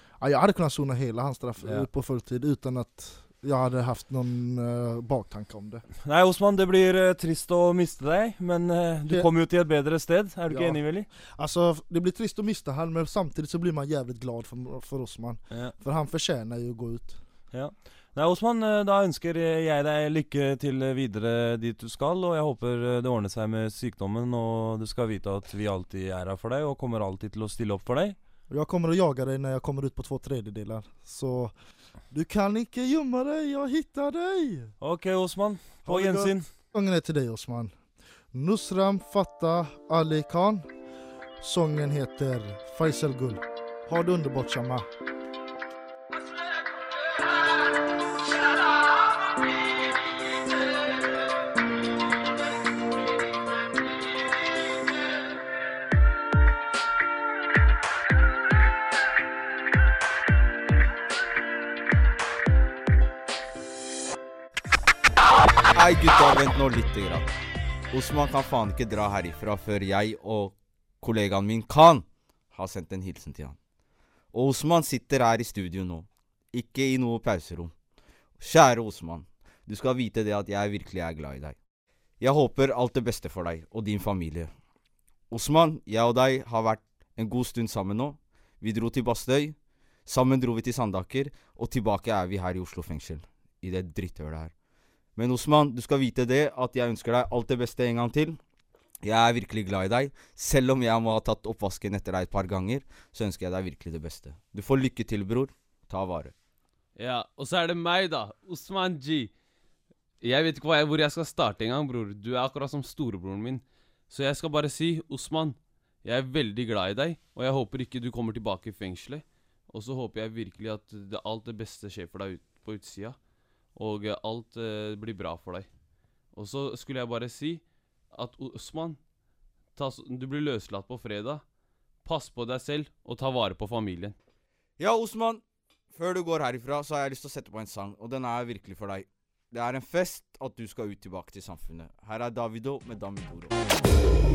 Ja, jeg hadde kunnet sone hele hans straff Ja. på fulltid uten at jeg hadde haft noen uh, baktanke om det. Nei, Osman, det blir uh, trist å miste deg, men uh, du kommer jo til et bedre sted. Er du ikke enig, Veli? Altså, det blir trist å miste han men samtidig så blir man jævlig glad for, for Osman. Ja. For han fortjener jo å gå ut. Ja. Nei, Osman, eh, da ønsker jeg deg lykke til videre dit du skal, og jeg håper eh, det ordner seg med sykdommen, og du skal vite at vi alltid er her for deg, og kommer alltid til å stille opp for deg. Jeg kommer å jage deg når jeg kommer ut på to tredjedeler, Så du kan ikke gjemme deg, jeg hittar deg! Ok, Osman. På gjensyn. Sangen er til deg, Osman. Nusram Fatta Ali Khan. Sangen heter Faisal Gul. Ha det underbart Shama. Nei, gutta, vent nå lite grann. Osman kan faen ikke dra herifra før jeg og kollegaen min kan ha sendt en hilsen til han. Og Osman sitter her i studio nå, ikke i noe pauserom. Kjære Osman, du skal vite det at jeg virkelig er glad i deg. Jeg håper alt det beste for deg og din familie. Osman, jeg og deg har vært en god stund sammen nå. Vi dro til Bastøy. Sammen dro vi til Sandaker, og tilbake er vi her i Oslo fengsel. I det dritthølet her. Men Osman, du skal vite det at jeg ønsker deg alt det beste en gang til. Jeg er virkelig glad i deg. Selv om jeg må ha tatt oppvasken etter deg et par ganger, så ønsker jeg deg virkelig det beste. Du får lykke til, bror. Ta vare. Ja, og så er det meg, da. Osman G. Jeg vet ikke jeg, hvor jeg skal starte engang, bror. Du er akkurat som storebroren min. Så jeg skal bare si, Osman, jeg er veldig glad i deg, og jeg håper ikke du kommer tilbake i fengselet. Og så håper jeg virkelig at det, alt det beste skjer for deg ut, på utsida, og eh, alt eh, blir bra for deg. Og så skulle jeg bare si at Osman, ta, du blir løslatt på fredag. Pass på deg selv, og ta vare på familien. Ja, Osman. Før du går herifra, så har jeg lyst til å sette på en sang, og den er virkelig for deg. Det er en fest at du skal ut tilbake til samfunnet. Her er Davido med Damidoro.